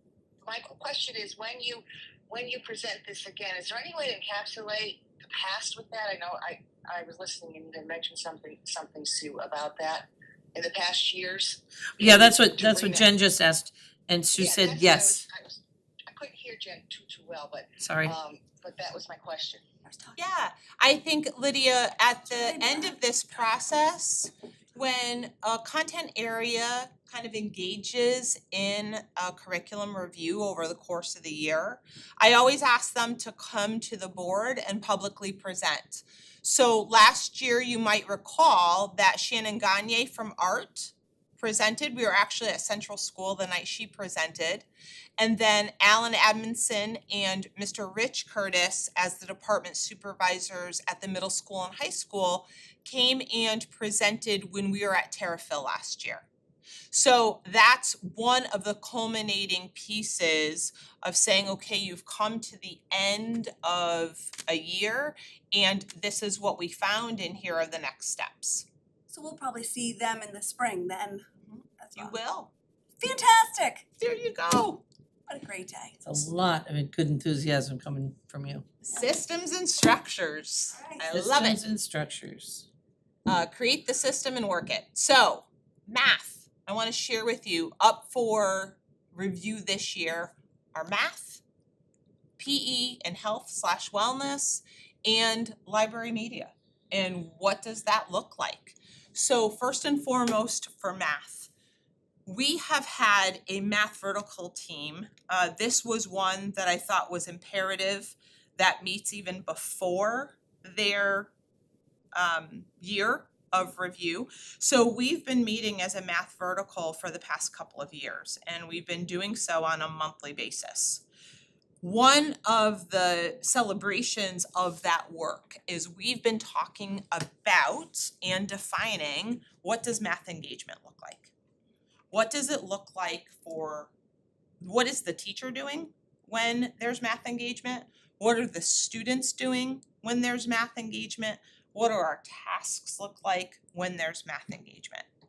my qu- question is when you when you present this again, is there any way to encapsulate the past with that? I know I, I was listening and you had mentioned something something Sue about that in the past years. Yeah, that's what, To that's what bring that- Jen just asked, and Sue Yeah, said that's what I yes, was- I, was, I couldn't hear Jen too too well, but sorry. um, but that was my question. I was talking- Yeah, I think Lydia, at the Try end that. of this process, when a content area kind of engages in a curriculum review over the course of the year, I always ask them to come to the board and publicly present. So last year, you might recall that Shannon Gagne from Art presented. We were actually at Central School the night she presented. And then Alan Admonson and Mr. Rich Curtis, as the department supervisors at the middle school and high school, came and presented when we were at Terrafill last year. So that's one of the culminating pieces of saying, okay, you've come to the end of a year and this is what we found and here are the next steps. So we'll probably see them in the spring then as Mm-hmm. You well. will. Fantastic, There you go. what a great day. It's A lot of good enthusiasm coming from you. Systems and structures. I Alright. love it. Systems and structures. Uh, create the system and work it. So, math, I want to share with you up for review this year are math, PE and health slash wellness, and library media. And what does that look like? So, first and foremost, for math, we have had a math vertical team. Uh, this was one that I thought was imperative that meets even before their um year of review. So we've been meeting as a math vertical for the past couple of years and we've been doing so on a monthly basis. One of the celebrations of that work is we've been talking about and defining what does math engagement look like? What does it look like for what is the teacher doing when there's math engagement? What are the students doing when there's math engagement? what do our tasks look like when there's math engagement?